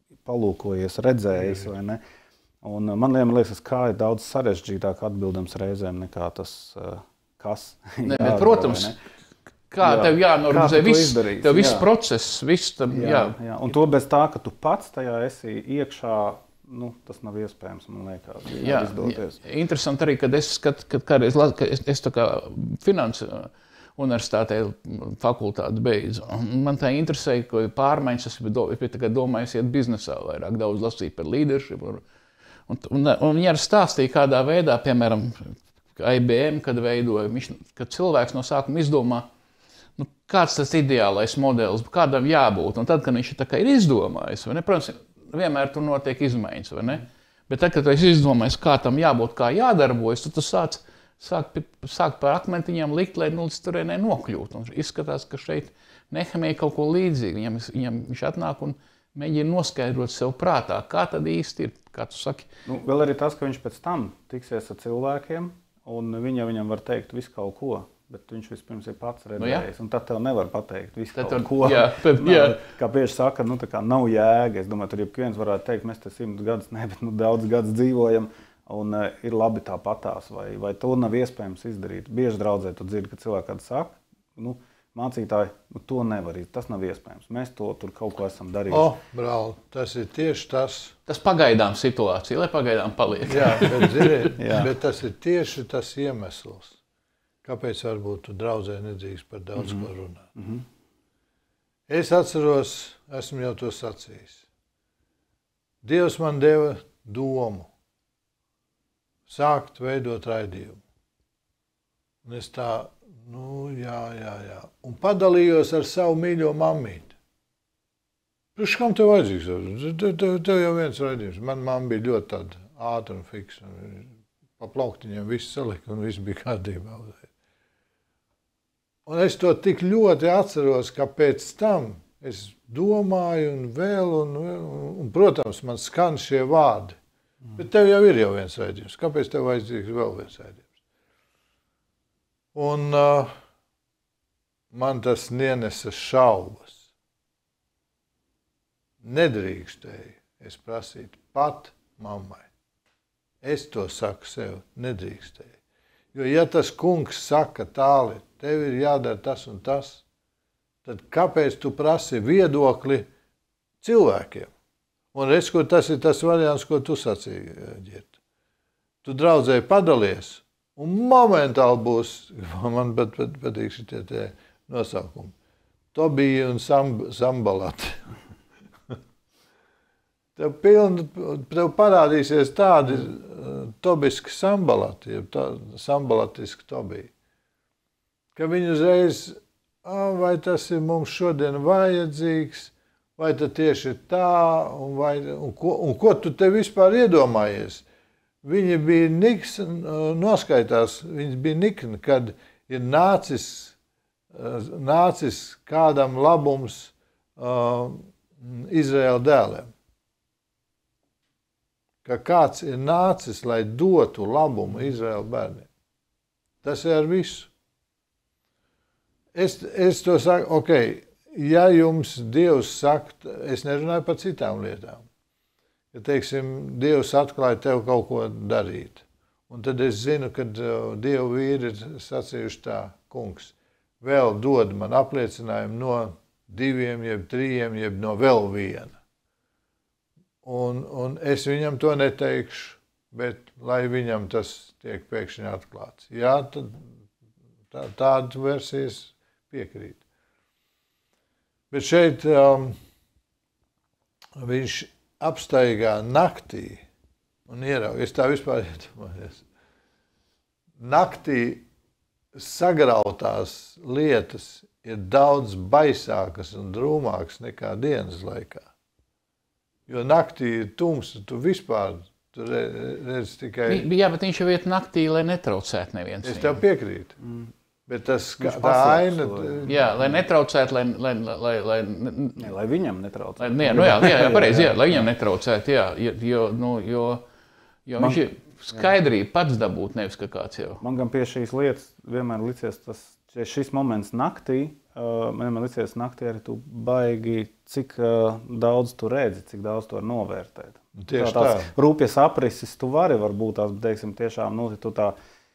palūkojies, redzējis. Un man liekas, ka kā ir daudz sarežģītāk atbildams reizēm nekā tas, eh, kas. Ne, jādara, protams, Kā jā. tev jānorganizē viss, tev viss jā. process, viss tam jā, jā. jā. Un to bez tā, ka tu pats tajā esi iekšā, nu, tas nav iespējams, man liekas, jā, izdoties. Jā. Interesanti arī, kad es, kad, kad kad es, es tā kā finansu universitātē fakultāti beidzu. Man tā interesēja, ka pārmaiņas, es biju domājis iet biznesā vairāk, daudz lasīt par leadership. Un, un, un, viņi arī stāstīja, kādā veidā, piemēram, IBM, kad veidoja, viņš, kad cilvēks no sākuma izdomā, nu, kāds tas ideālais modelis, kādam jābūt. Un tad, kad viņš ir izdomājis, ne, protams, vienmēr tur notiek izmaiņas. Bet tad, kad es izdomāju, kā tam jābūt, kā jādarbojas, tad tu sāc, sāk, sāk par akmentiņiem likt, lai nu, tur nenokļūtu. Un izskatās, ka šeit Nehemija kaut ko līdzīgu. Viņam, viņam, viņš atnāk un mēģina noskaidrot sev prātā, kā tad īsti ir. Kā tu saki? Nu, vēl arī tas, ka viņš pēc tam tiksies ar cilvēkiem, un viņa viņam var teikt visu kaut ko. Bet viņš vispirms ir pats redzējis. Nu, tad tev nevar pateikt, visu, tur, ko jā, pēc, jā. Kā bieži saka, nu, nav jēga. Es domāju, tur jau viens varētu teikt, mēs te simtus gadus, ne, bet nu, daudz gadus dzīvojam. Un uh, ir labi tāpatās, vai, vai to nav iespējams izdarīt. Bieži draudzē tu dzirdi, ka cilvēki saka, nu, mācītāji, nu, to nevar izdarīt. Tas nav iespējams. Mēs to tur kaut ko esam darījuši. O, brāl, tas ir tieši tas. Tas pagaidām situācija, lai pagaidām paliek. Jā, bet, ziniet, Jā. bet tas ir tieši tas iemesls, kāpēc varbūt tu draudzē nedrīkst par daudz mm -hmm. ko runāt. Mm -hmm. Es atceros, esmu jau to sacījis. Dievs man deva domu sākt veidot raidījumu. Un es tā, nu, jā, jā, jā. Un padalījos ar savu mīļo mammīti. Priekš kam tev vajadzīgs? Tev, tev, tev jau viens raidījums. Man mamma bija ļoti ātra un fiksa. Pa plauktiņiem viss salika un viss bija kārtībā. Un es to tik ļoti atceros, ka pēc tam es domāju un vēl, un, un, un protams, man skan šie vārdi. Bet tev jau ir jau viens raidījums. Kāpēc tev vajadzīgs vēl viens raidījums? Un uh, man tas nienesa šaubas. Nedrīkstēju es prasīt pat mammai. Es to saku sev, nedrīkstēju. Jo ja tas kungs saka tāli, tev ir jādara tas un tas, tad kāpēc tu prasi viedokli cilvēkiem? Un redz, ko tas ir tas variants, ko tu sacīji, Ģirt. Tu draudzēji padalies, un momentāli būs, man pat, pat patīk tie nosaukumi, Tobija un Samb Sambalati. tev, pilni, tev parādīsies tādi uh, tobiski sambalati, jeb tā, sambalatiski tobija, ka viņi uzreiz, vai tas ir mums šodien vajadzīgs, vai tas tieši tā, un, vai, un, ko, un ko tu te vispār iedomājies? Viņi bija niks, noskaitās, viņi bija nikni, kad ir nācis, nācis kādam labums uh, Izraēla dēliem. Ka kāds ir nācis, lai dotu labumu Izraēla bērniem. Tas ir ar visu. Es, es to saku, ok, ja jums Dievs saka, es nerunāju par citām lietām, ja teiksim, Dievs atklāja tev kaut ko darīt, un tad es zinu, ka Dieva vīri ir sacījuši tā, kungs, vēl dod man apliecinājumu no diviem, jeb trījiem, jeb no vēl viena. Un, un es viņam to neteikšu, bet lai viņam tas tiek pēkšņi atklāts. Jā, tad tā, tāda versijas piekrīt. Bet šeit um, viņš apstaigā naktī un ierauga. Es tā vispār iedomājos. Naktī sagrautās lietas ir daudz baisākas un drūmākas nekā dienas laikā. Jo naktī ir tums, tu vispār tu redz tikai. Vi- Jā, bet viņš jau iet naktī, lai netraucētu neviens. Es tev piekrītu. Mm. Bet tas kā, tā aina. jā. Lai netraucētu, lai, lai, lai, lai, Ne, lai viņam netraucē. lai jā, nu jā, jā, jā, pareizi, jā, lai viņam netraucētu, jā, jo, jo, nu, jo, jo Man- viņš ir skaidrību pats dabūt, nevis kā kāds jau. Man gan pie šīs lietas vienmēr licies tas, šis moments naktī. Uh, man vienmēr licies, naktī arī tu baigi, cik uh, daudz tu redzi, cik daudz tu vari novērtēt. Tieši tā. tā. Rūpjas aprises tu vari, varbūt tās, teiksim, tiešām, nu, ja tu tā,